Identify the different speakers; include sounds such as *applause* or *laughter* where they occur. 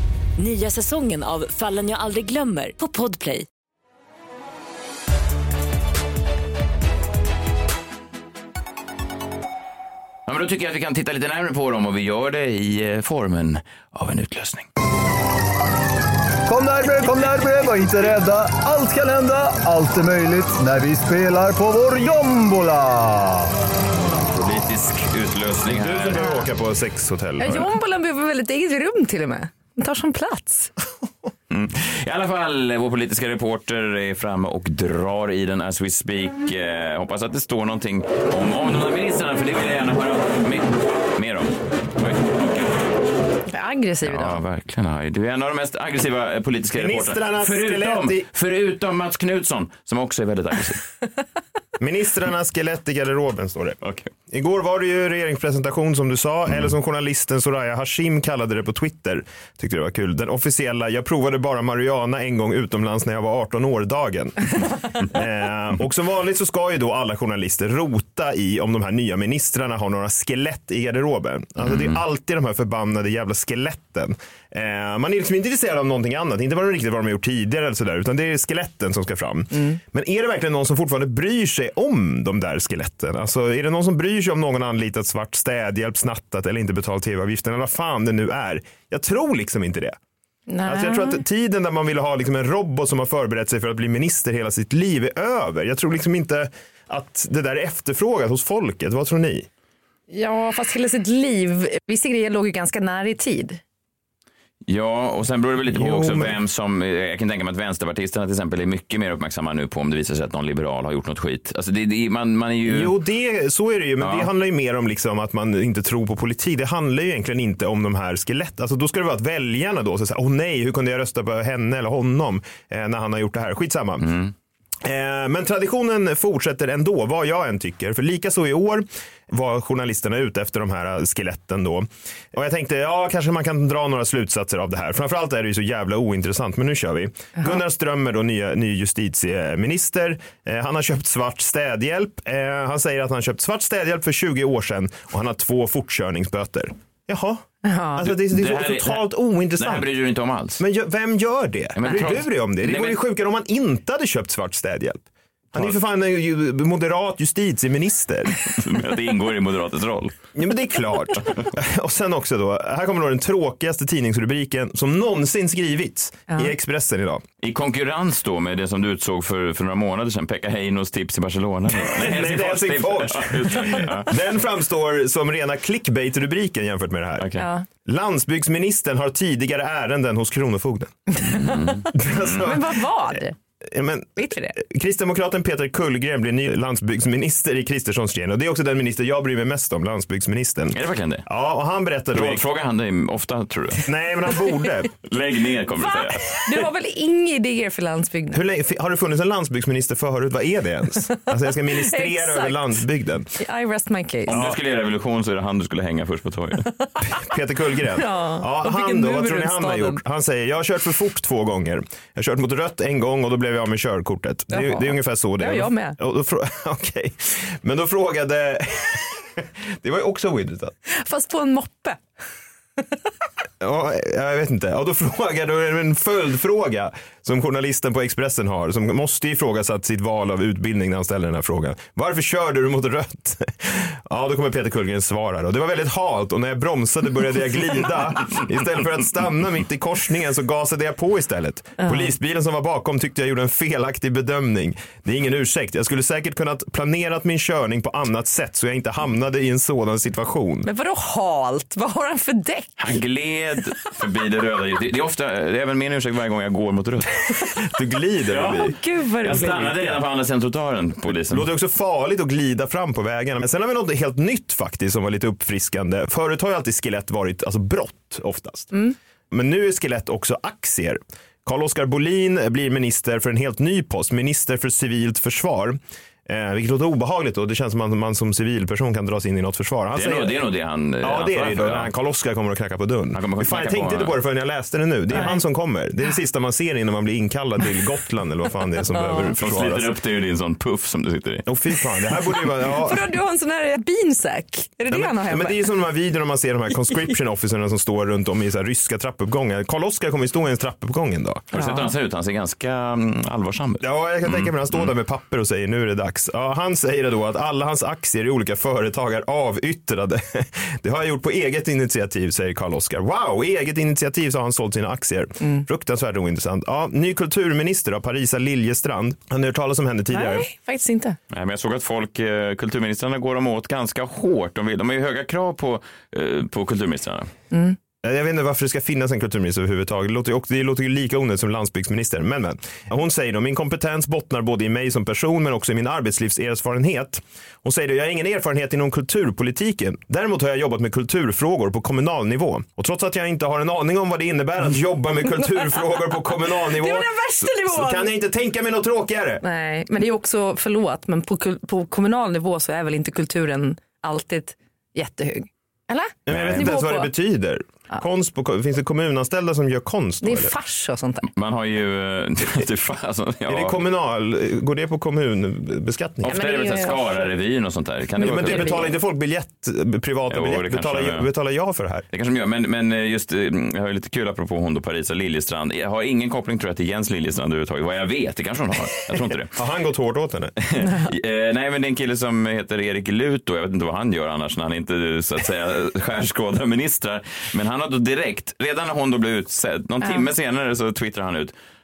Speaker 1: Nya säsongen av Fallen jag aldrig glömmer på Podplay.
Speaker 2: Ja, men då tycker jag att vi kan titta lite närmare på dem och vi gör det i eh, formen av en utlösning.
Speaker 3: Kom närmare, kom närmare, var inte rädda. Allt kan hända, allt är möjligt när vi spelar på vår jombola.
Speaker 2: Politisk utlösning
Speaker 4: Du som
Speaker 2: här.
Speaker 4: behöver åka på sexhotell.
Speaker 5: Ja, Jombolan behöver väl ett eget rum till och med. Den tar som plats. *laughs*
Speaker 2: I alla fall, vår politiska reporter är framme och drar i den as we speak. Eh, hoppas att det står någonting om, om de här ministrarna, för det vill jag gärna höra mer, mer om. Oj,
Speaker 5: aggressiv
Speaker 2: Ja,
Speaker 5: idag.
Speaker 2: verkligen. Aj. Du är en av de mest aggressiva eh, politiska reportrarna. Förutom, förutom Mats Knutsson, som också är väldigt aggressiv. *laughs*
Speaker 4: Ministrarnas skelett i garderoben står det.
Speaker 2: Okej.
Speaker 4: Igår var det ju regeringspresentation som du sa, eller som journalisten Soraya Hashim kallade det på Twitter. Tyckte det var kul. Den officiella, jag provade bara marijuana en gång utomlands när jag var 18 år-dagen. *laughs* eh, och som vanligt så ska ju då alla journalister rota i om de här nya ministrarna har några skelett i garderoben. Alltså det är alltid de här förbannade jävla skeletten. Eh, man är liksom inte intresserad av någonting annat, inte de riktigt vad de har gjort tidigare eller sådär, utan det är skeletten som ska fram. Men är det verkligen någon som fortfarande bryr sig om de där skeletten? Alltså är det någon som bryr sig om någon anlitat svart städhjälp, snattat eller inte betalt tv-avgiften eller vad fan det nu är? Jag tror liksom inte det.
Speaker 5: Nej.
Speaker 4: Alltså jag tror att tiden där man ville ha liksom en robot som har förberett sig för att bli minister hela sitt liv är över. Jag tror liksom inte att det där är efterfrågat hos folket. Vad tror ni?
Speaker 5: Ja, fast hela sitt liv. Vissa grejer låg ju ganska nära i tid.
Speaker 2: Ja, och sen beror det väl lite på
Speaker 4: Jo,
Speaker 2: också
Speaker 4: men-
Speaker 2: vem som, jag kan tänka mig att vänsterpartisterna till exempel är mycket mer uppmärksamma nu på om det visar sig att någon liberal har gjort något skit. Alltså det, det, man, man är ju...
Speaker 4: Jo, det, så är det ju. Men
Speaker 2: Ja.
Speaker 4: det handlar ju mer om liksom att man inte tror på politik. Det handlar ju egentligen inte om de här skeletten. Alltså, då ska det vara att väljarna då säga, åh nej, hur kunde jag rösta på henne eller honom eh, när han har gjort det här? Skitsamma. Eh, Men traditionen fortsätter ändå, vad jag än tycker. För lika så i år var journalisterna ute efter de här eh, skeletten då. Och jag tänkte, ja, kanske man kan dra några slutsatser av det här. Framförallt är det ju så jävla ointressant, men nu kör vi. Gunnar Strömmer, då, nya, ny justitieminister. Eh, han har köpt svart städhjälp. Eh, han säger att han köpt svart städhjälp för 20 år sedan och han har två fortkörningsböter. Jaha. Alltså, det, är- det är så
Speaker 2: här är-
Speaker 4: totalt
Speaker 2: Det här
Speaker 4: ointressant.
Speaker 2: bryr du dig inte om alls.
Speaker 4: Men vem gör det?
Speaker 2: men
Speaker 4: Bryr
Speaker 2: trots-
Speaker 4: du dig om det? Det vore ju sjukare om han inte hade köpt svart städhjälp. Han är ju för fan en ju- moderat justitieminister.
Speaker 2: Det ingår i Moderaternas roll.
Speaker 4: Ja, men det är klart. Och sen också då, här kommer då den tråkigaste tidningsrubriken som någonsin skrivits i Expressen idag.
Speaker 2: I konkurrens då med det som du utsåg för, för några månader sedan, Pekka Heinos tips i Barcelona. *laughs*
Speaker 4: Nej, det är Helsingfors.
Speaker 2: Ja. Ja.
Speaker 4: Den framstår som rena clickbait-rubriken jämfört med det här.
Speaker 2: Okej.
Speaker 5: Ja.
Speaker 4: Landsbygdsministern har tidigare ärenden hos Kronofogden. *laughs* alltså,
Speaker 5: Men vad var det?
Speaker 4: Ja, Men? Kristdemokraten Peter Kullgren blir ny landsbygdsminister i Kristerssons gren och det är också den minister jag bryr mig mest om, landsbygdsministern.
Speaker 2: Är det verkligen det?
Speaker 4: Ja, och han berättade då...
Speaker 2: Rådfrågar han dig ofta tror du?
Speaker 4: Nej, men han borde. *laughs*
Speaker 2: Lägg ner kommer du säga.
Speaker 5: Du har väl inga idéer för landsbygden?
Speaker 4: Hur länge, har det funnits en landsbygdsminister förut? Vad är det ens? Alltså jag ska ministrera över landsbygden.
Speaker 5: I rest my case.
Speaker 2: Om du skulle göra revolution så är det han du skulle hänga först på torget. *laughs*
Speaker 4: Peter Kullgren.
Speaker 5: Ja, och
Speaker 4: han då, vad tror ni han har gjort? Han säger, jag har kört för fort två gånger. Jag har kört mot rött en gång och då blev jag av med körkortet. Det, är- det är ungefär så det är.
Speaker 5: Ja, jag med.
Speaker 4: Och då *laughs* Okej, men då frågade, *laughs* det var ju också Widget.
Speaker 5: Fast på en moppe.
Speaker 4: Ja, jag vet inte. Och då frågar du en följdfråga som journalisten på Expressen har som måste ifrågasatt sitt val av utbildning när han ställer den här frågan. Varför körde du mot rött? *laughs* Ja, då kommer Peter Kullgren svara då. Det var väldigt halt och när jag bromsade började jag glida. Istället för att stanna mitt i korsningen så gasade jag på istället. Polisbilen som var bakom tyckte jag gjorde en felaktig bedömning. Det är ingen ursäkt. Jag skulle säkert kunnat planerat min körning på annat sätt så jag inte hamnade i en sådan situation.
Speaker 5: Men vadå halt? Vad har han för däck?
Speaker 2: Han gled förbi det röda ljuset. Det är ofta, det är även min ursäkt varje gång jag går mot rött. *laughs*
Speaker 4: Du glider
Speaker 2: Ja.
Speaker 4: förbi.
Speaker 5: Gud vad
Speaker 2: Jag stannade redan på andra sidan trottoaren,
Speaker 4: Det låter också farligt att glida fram på vägarna. Men sen har vi något helt nytt faktiskt som var lite uppfriskande. Förut har ju alltid skelett varit alltså brott oftast. Men nu är skelett också aktier. Carl-Oskar Bolin blir minister för en helt ny post, minister för civilt försvar. Eh, vilket låter obehagligt och det känns som att man som civilperson kan dras in i något försvar. Han
Speaker 2: Det är, nog, det är nog det han eh,
Speaker 4: Ja, det är det.
Speaker 2: för,
Speaker 4: då, när Carl-Oskar kommer och knackar på dörren.
Speaker 2: Han
Speaker 4: Fan, jag tänkte
Speaker 2: på-
Speaker 4: inte på det förrän jag läste det nu. Det är han som kommer. Det är det sista man ser innan man blir inkallad till *laughs* Gotland eller vad fan det är som behöver
Speaker 2: Som sliter
Speaker 4: försvaras.
Speaker 2: upp dig ur din sån puff som du sitter i.
Speaker 4: Åh fy fan, det här borde ju vara... Ja. *laughs*
Speaker 5: Vadå, du har en sån här beansack? Är det det
Speaker 4: Ja,
Speaker 5: han
Speaker 4: men,
Speaker 5: har hemma?
Speaker 4: men det är som de här videorna man ser de här conscription officerna som står runt om i så här ryska trappuppgångar. Karl-Oskar kommer ju stå i en trappuppgång en dag.
Speaker 2: Har du sett hur han ser ut? Han ser ganska mm, allvarsam ut.
Speaker 4: Ja, jag kan tänka mig att han står där med papper och säger nu är det dags. Ja, han säger då att alla hans aktier i olika företag är avyttrade. *laughs* Det har jag gjort på eget initiativ, säger Karl-Oskar. Wow, eget initiativ så har han sålt sina aktier. Fruktansvärt ointressant. Ja, ny kulturminister av Parisa Liljestrand. Har ni hört talas om henne tidigare?
Speaker 5: Nej, faktiskt inte.
Speaker 2: Nej, men jag såg att folk, eh, kulturministrarna går de åt ganska hårt. De, vill, de har ju höga krav på, eh, på kulturministrarna.
Speaker 4: Jag vet inte varför det ska finnas en kulturminister överhuvudtaget. Det låter ju, det låter ju lika onödigt som landsbygdsminister. Men, men. Hon säger då, min kompetens bottnar både i mig som person men också i min arbetslivserfarenhet. Hon säger då, jag har ingen erfarenhet inom kulturpolitiken. Däremot har jag jobbat med kulturfrågor på kommunal nivå. Och trots att jag inte har en aning om vad det innebär att jobba med kulturfrågor på kommunal *laughs* nivå.
Speaker 5: Det var den värsta
Speaker 4: Så
Speaker 5: nivån!
Speaker 4: kan jag inte tänka mig något tråkigare.
Speaker 5: Nej, men det är också, förlåt, men på, på kommunal nivå så är väl inte kulturen alltid jättehög? Eller?
Speaker 4: Men jag vet inte ens vad det betyder. Konst på, finns det kommunanställda som gör konst? Då,
Speaker 5: Det är
Speaker 4: eller?
Speaker 5: fars och sånt där.
Speaker 2: Man har ju... eh, *laughs* Det alltså, ja.
Speaker 4: Är det kommunal, går det på kommunbeskattning?
Speaker 2: Ofta
Speaker 5: men
Speaker 2: är det
Speaker 5: det
Speaker 2: väl Skara-revyn och sånt där. Kan det,
Speaker 4: Ja, men det betalar inte folk biljett, privata
Speaker 2: Jo, det
Speaker 4: biljett?
Speaker 2: kanske
Speaker 4: Betalar, jag- betalar jag för det här?
Speaker 2: Det kanske de gör, men, men just, eh, jag har ju lite kul apropå hon då Parisa Liljestrand. Jag har ingen koppling tror jag till Jens Liljestrand överhuvudtaget. Vad jag vet, det kanske hon har. Jag tror inte det. *laughs*
Speaker 4: Har han gått hårt åt henne? *laughs*
Speaker 2: Eh, nej, men det är en kille som heter Erik Lut. Jag vet inte vad han gör annars när han inte så att säga skärskådar ministrar. Men han har då direkt, redan när hon då blev utsedd, någon timme senare så twittrar han ut.